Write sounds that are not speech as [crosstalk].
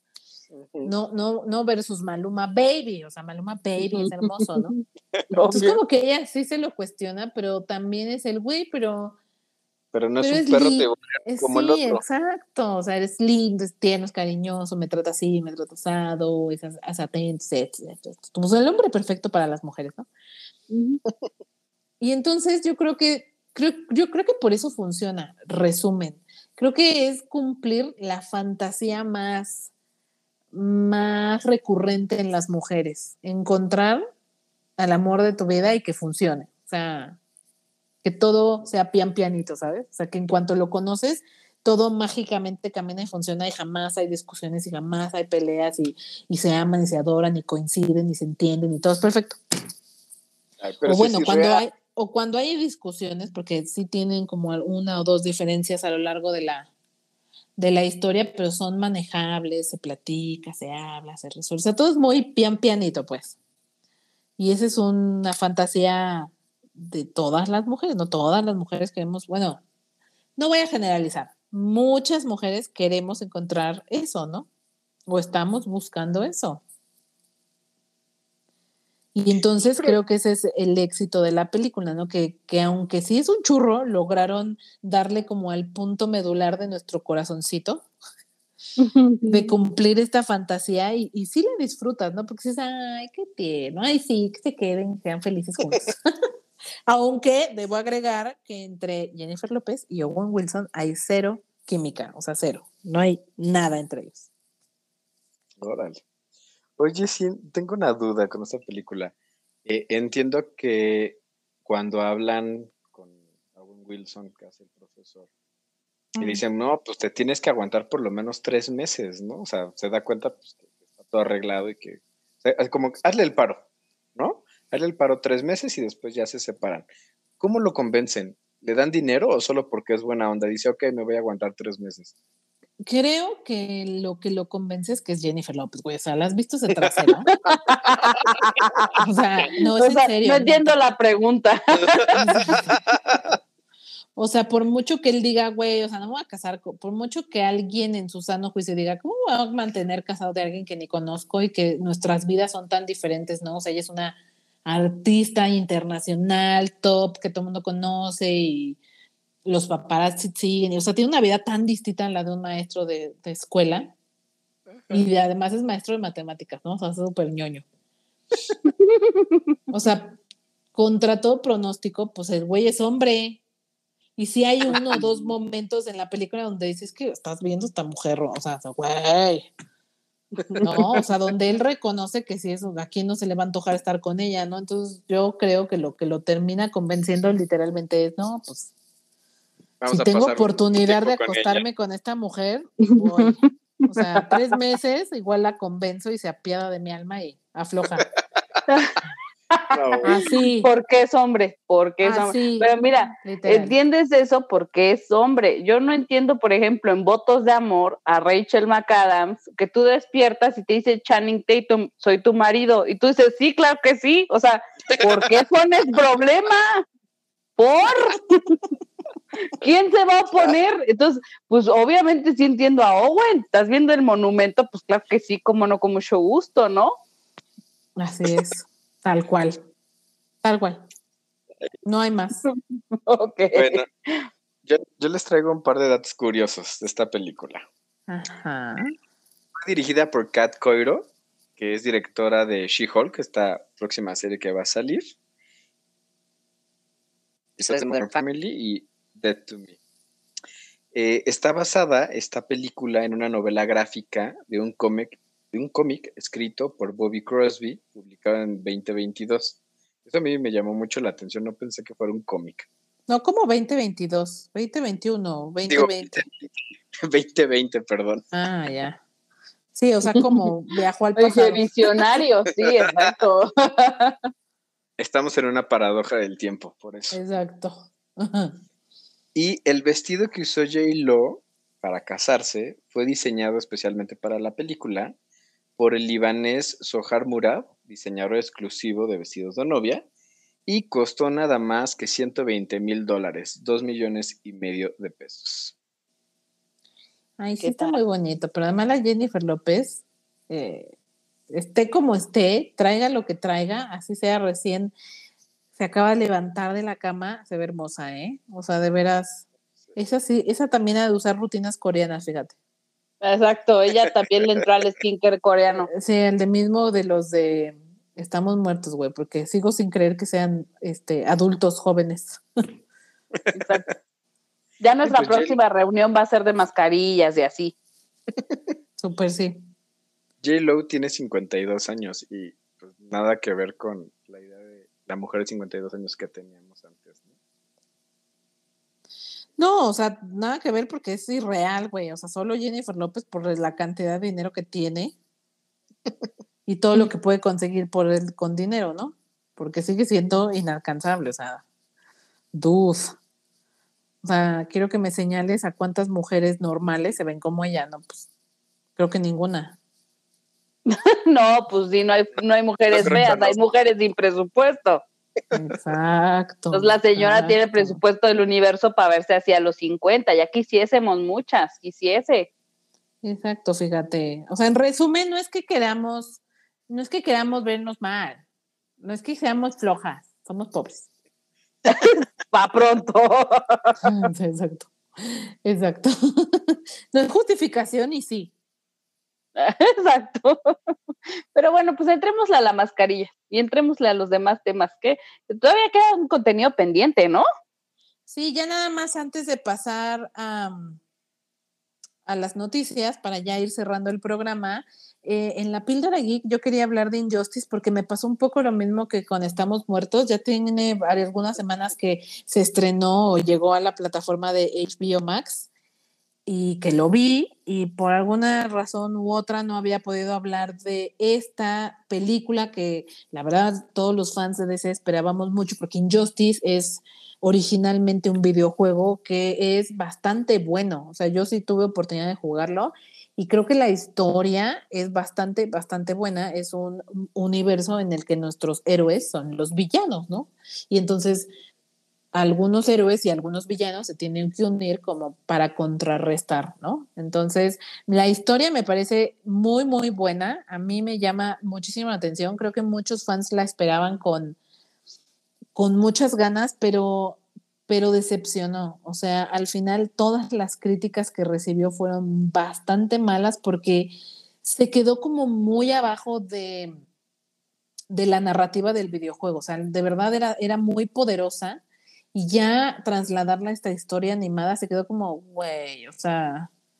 No, no, no versus Maluma Baby, o sea, Maluma Baby es hermoso, ¿no? [laughs] Entonces como que ella sí se lo cuestiona, pero también es el güey, pero... Pero no es un perro te como sí, el otro. exacto, o sea, eres lindo, es tierno, es cariñoso, me trata así, me trata asado, es, es atento, etc. Como el hombre perfecto para las mujeres, ¿no? [laughs] Y entonces yo creo que, creo, yo creo que por eso funciona, resumen. Creo que es cumplir la fantasía más, más recurrente en las mujeres, encontrar al amor de tu vida y que funcione. O sea, que todo sea pian pianito, ¿sabes? O sea, que en cuanto lo conoces, todo mágicamente camina y funciona y jamás hay discusiones y jamás hay peleas y, y se aman y se adoran y coinciden y se entienden y todo es perfecto. o bueno, cuando hay, o cuando hay discusiones, porque sí tienen como una o dos diferencias a lo largo de la, de la historia, pero son manejables, se platica, se habla, se resuelve. O sea, todo es muy pian pianito, pues. Y esa es una fantasía de todas las mujeres, no todas las mujeres queremos, bueno, no voy a generalizar, muchas mujeres queremos encontrar eso, ¿no? O estamos buscando eso. Y entonces creo que ese es el éxito de la película, ¿no? Que, que aunque sí es un churro, lograron darle como al punto medular de nuestro corazoncito de cumplir esta fantasía y, y sí la disfrutas, ¿no? Porque dices, ay, qué tierno, ay, sí, que se queden, sean felices [laughs] juntos. Aunque debo agregar que entre Jennifer López y Owen Wilson hay cero química, o sea, cero. No hay nada entre ellos. Órale. Oye, sí, tengo una duda con esta película. Eh, entiendo que cuando hablan con Owen Wilson, que hace el profesor, y dicen, no, pues te tienes que aguantar por lo menos tres meses, ¿no? O sea, se da cuenta pues, que está todo arreglado y que, como, hazle el paro, Hazle el paro tres meses y después ya se separan. ¿Cómo lo convencen? ¿Le dan dinero o solo porque es buena onda? Dice, ok, me voy a aguantar tres meses creo que lo que lo convence es que es Jennifer López, güey. O sea, ¿la has visto ese trasero? [laughs] o sea, no es en serio. No entiendo la pregunta. [laughs] o sea, por mucho que él diga, güey, o sea, no me voy a casar, por mucho que alguien en su sano juicio diga, ¿cómo voy a mantener casado de alguien que ni conozco y que nuestras vidas son tan diferentes, ¿no? O sea, ella es una artista internacional, top, que todo el mundo conoce y los paparazzi siguen, o sea, tiene una vida tan distinta a la de un maestro de, escuela y además es maestro de matemáticas, ¿no? O sea, es súper ñoño. [laughs] o sea, contra todo pronóstico, pues el güey es hombre. Y si hay uno o dos [laughs] momentos en la película donde dices que estás viendo esta mujer, o sea, güey. No, o sea, [laughs] donde él reconoce que si eso, a quién no se le va a antojar estar con ella, ¿no? Entonces yo creo que lo que lo termina convenciendo literalmente es, no, pues si tengo oportunidad de acostarme con, esta mujer, [laughs] voy. O sea, tres meses, igual la convenzo y se apiada de mi alma y afloja. [laughs] Así. Porque es hombre, porque es hombre. Pero mira, entiendes eso porque es hombre. Yo no entiendo, por ejemplo, en Votos de Amor a Rachel McAdams, que tú despiertas y te dice Channing Tatum, soy tu marido. Y tú dices, sí, claro que sí. O sea, ¿por qué [laughs] pones problema? ¿Por? ¿Quién se va a poner? Entonces, pues obviamente sí entiendo a Owen. Estás viendo el monumento, pues claro que sí, como no, con mucho gusto, ¿no? Así es. Tal cual. Tal cual. No hay más. [laughs] Bueno, yo, les traigo un par de datos curiosos de esta película. Ajá. Fue dirigida por Kat Coiro, que es directora de She-Hulk, esta próxima serie que va a salir. Family y Dead to Me. Eh, está basada esta película en una novela gráfica de un cómic de un cómic escrito por Bobby Crosby, publicado en 2022. Eso a mí me llamó mucho la atención, no pensé que fuera un cómic. No, como 2022, 2021, 2020. 2020, perdón. Ah, ya. Sí, o sea, como viajó al pasado. visionario, sí, exacto. [laughs] Estamos en una paradoja del tiempo, por eso. Exacto. Y el vestido que usó J. Lo para casarse fue diseñado especialmente para la película por el libanés Sohar Murad, diseñador exclusivo de vestidos de novia, y costó nada más que 120 mil dólares, dos millones y medio de pesos. Ay, sí está muy bonito, pero además la Jennifer López, eh, esté como esté, traiga lo que traiga, así sea recién, se acaba de levantar de la cama, se ve hermosa, ¿eh? O sea, de veras, esa sí, esa también ha de usar rutinas coreanas, fíjate. Exacto, ella también le entró al skincare coreano. Sí, el de mismo de los de estamos muertos, güey, porque sigo sin creer que sean este adultos jóvenes. Exacto. Ya nuestra pues próxima reunión va a ser de mascarillas y así. Súper sí. J. Lo tiene 52 años y pues nada que ver con la idea de la mujer de 52 años que teníamos. No, o sea, nada que ver porque es irreal, güey. O sea, solo Jennifer López por la cantidad de dinero que tiene y todo lo que puede conseguir por el, con dinero, ¿no? Porque sigue siendo inalcanzable, o sea, duz. O sea, quiero que me señales a cuántas mujeres normales se ven como ella, ¿no? Pues creo que ninguna. [laughs] no, pues sí, no hay, no hay mujeres feas, hay mujeres sin presupuesto. Exacto. Entonces la señora tiene el presupuesto del universo para verse hacia los 50, ya quisiésemos muchas, quisiese. Exacto, fíjate. O sea, en resumen, no es que queramos, no es que queramos vernos mal, no es que seamos flojas, somos pobres. [laughs] Va pronto. [laughs] Exacto. Exacto. [laughs] No es justificación y sí. [laughs] Exacto. Pero bueno, pues entrémosle a la mascarilla y entrémosle a los demás temas que todavía queda un contenido pendiente, ¿no? Sí, ya nada más antes de pasar a, a las noticias para ya ir cerrando el programa. Eh, en la píldora geek yo quería hablar de Injustice porque me pasó un poco lo mismo que con Estamos Muertos. Ya tiene algunas semanas que se estrenó o llegó a la plataforma de HBO Max y que lo vi y por alguna razón u otra no había podido hablar de esta película que la verdad todos los fans de DC esperábamos mucho porque Injustice es originalmente un videojuego que es bastante bueno, o sea, yo sí tuve oportunidad de jugarlo y creo que la historia es bastante, bastante buena, es un universo en el que nuestros héroes son los villanos, ¿no? Y entonces algunos héroes y algunos villanos se tienen que unir como para contrarrestar, ¿no? Entonces, la historia me parece muy, muy buena. A mí me llama muchísima la atención. Creo que muchos fans la esperaban con, con muchas ganas, pero, pero decepcionó. O sea, al final todas las críticas que recibió fueron bastante malas porque se quedó como muy abajo de, de la narrativa del videojuego. O sea, de verdad era, era muy poderosa y ya trasladarla a esta historia animada se quedó como, güey, o sea,